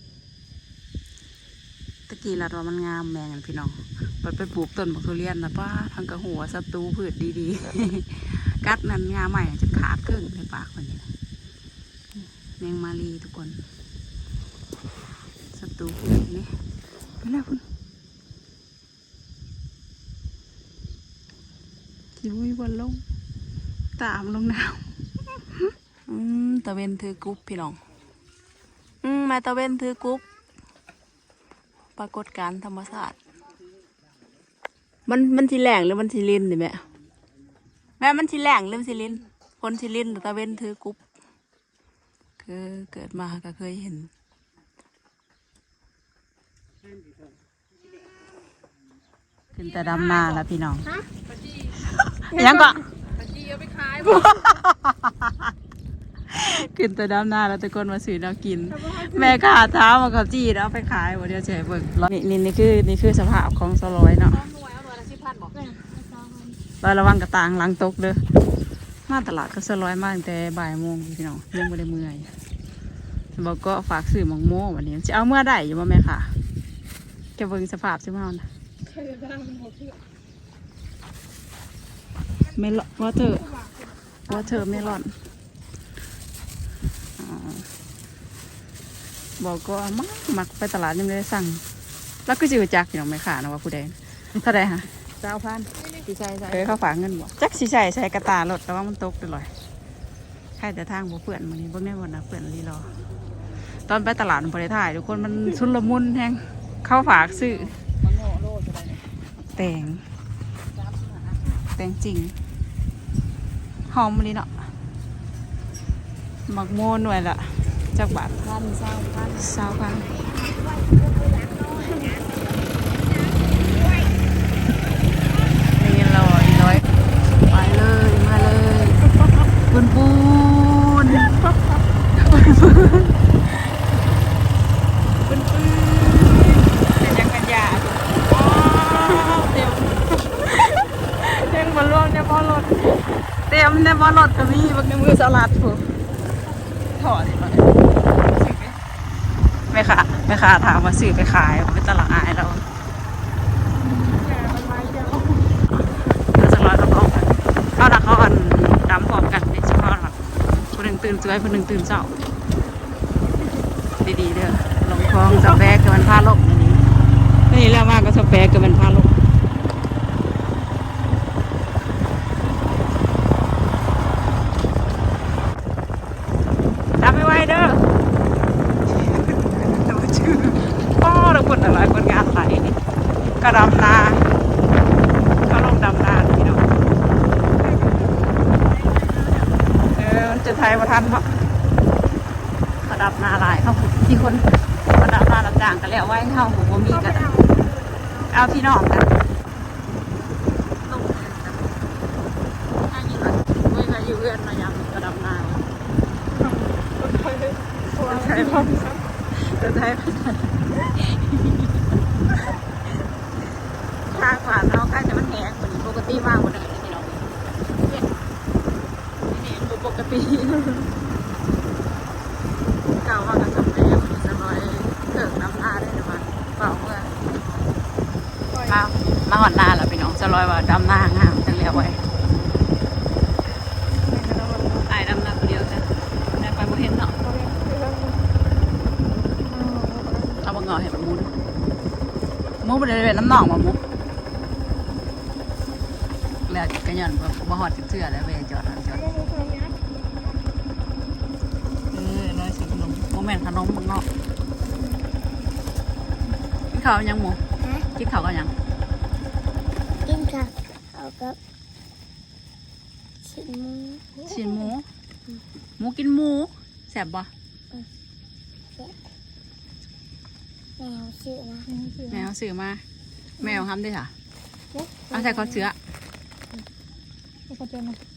ะ กี้รัดว่ามันงามแม่กันพี่น้องไปไปปลูกต้นบักทุเรียนนะป้าทางกระหัวศัตรูพืชดีๆ กัดนั้นงามใหม่จะขาดครึ่งในปากคนนี้แมงมารีทุกคนศัตรูพืชนี่ไปแล้วคุณจิบุยบนลง ตามลงน้ำอืมตะเวนถือกรุ๊ปพี่น้อง อืมมาตะเวนถือกรุ๊ ปปรากฏการณ์ธรรมศาสตร์มันมันทีแหลงหรือมันทีลินนี่แม่แม่มันทีแหลงหรือมันทีลินคนทีลินหรือตะเวนถือกรุ๊ปคือเกิดมาก็เคยเห็นขึ้นแต่ดำนาแล้วพี่น้องยังก็ปจีเอาไปขาย ขึ้นตัวดำหน้าแล้วตะโกนมาซื้อเรากิน แม่ขาเท้ามากับจีแล้วเอาไปขายวันเดียวเฉยเบิ่งนี่นี่นี่คือนี่คือสภาพของสลอยเนาะเอาระวังกระตางหลังตกเด้อมาตลาดก็สลอยมาตั้งแต่บ่ายโมงพี่น้องยังไม่ได้เมื่อยบอกก็ฝากซื้อมองโม่วันนี้จะเอาเมื่อได้อยู่บ่แม่ค่ะแกเบิ่งสภาพซิมาเอานะเมลอนวอเตอร์วอเตอร์เมลอนอ๋อ บอกก็มักมักไปตลาดยังไม่ได้สั่ง แล้วก็จิวจักอย่างไม่ขานะว่าผู้ใดเท่าใดฮะเจ้าพันดีใจใจเคยเข้าฝากเงินบ่จักสิใส่ใส่กระตารถแต่ว่ามันตกไปเลยใครแต่ทางบ่เปื่อนมันนี้เบิ่งได้บ่นะเปื่อนรีรอ ตอนไปตลาดมันบ่ได้ถ่ายทุกคนมันชุนละมุนแฮงเข้าฝากซื้อมันโง่โลดจะได้แตงแตงจริงหอมมันนี้เนาะ หมักโมหน่วยละจักบาทพันเศร้าพันสาวพันนี่ลอยลอยไปเลยมาเลยบุญบุญบุญบุญบุญเป็นยังกันยาว้าวเต็มยังบอลลูนเนี่ยบอลรถเต็มเนี่ยบอลรถก็มีบางในมือสลัดผู ถอดเลยแม่ค่ะแม่ค่ะถามว่าซื้อไปขายผมเป็นตลาดอายเราสักร้อยเราเอากันเอาหนักเขาอันดำพร้อมกันนี่เฉพาะหลักคนหนึ่งตื่นสวยคนหนึ่งตื่นเช้าดีๆเด้อลงคลองสแปกกับมันพาลกนี่นี่แล้วมากก็สแปกกับมันพาลกดับไม่ไหวเด้อ แต่ว่าชื่อป้อแล้ว คนอะไรคนงานไหลนี่กระดำนาก็ลงดำนาพี่น้องเออมันจะไทยประทันปะกระดับนาหลายเขาที่คนกระดับนารับจ้างกันแล้วไว้เข้าผมว่ามีกันเอาพี่น้องกันต้นไม่เคยพื่อนมายังกระดับนาใช่ปะจะได้ทางผ่านเราใกล้จะมันแห้งกว่านี้ปกติมากกว่านี้นี่เราเนี่ยนี่นี่ปกติเก่าว่ากันสมัยมันจะลอยเกิดน้ำตาได้หรือเปล่าเปล่าเมื่อมามาหอดนาแล้วพี่น้องจะลอยว่าดำหน้างามจังเรียกไว้ไอ้ดำนาคนเดียวจ้ะได้ไปบ่เห็นเนาะเอาบังเงาเห็นมันมูนมูบริเวณน้ำหนองมามู แล้วกันยันบ่หอดติดเสื้อแล้วเวจอดจอดเออร้อยสิบขนมโมแมนขนมบังเงาะกินข้าวยังหมูกินข้าวกันยังกินค่ะเอากับชิ้นหมูชิ้นหมูหมูกินหมูแสบบ่แซ่บแมวชื่อนะแมวซื้อมา แมวทำได้ค่ะเอาใส่คอเสือ เอาคนเจอมา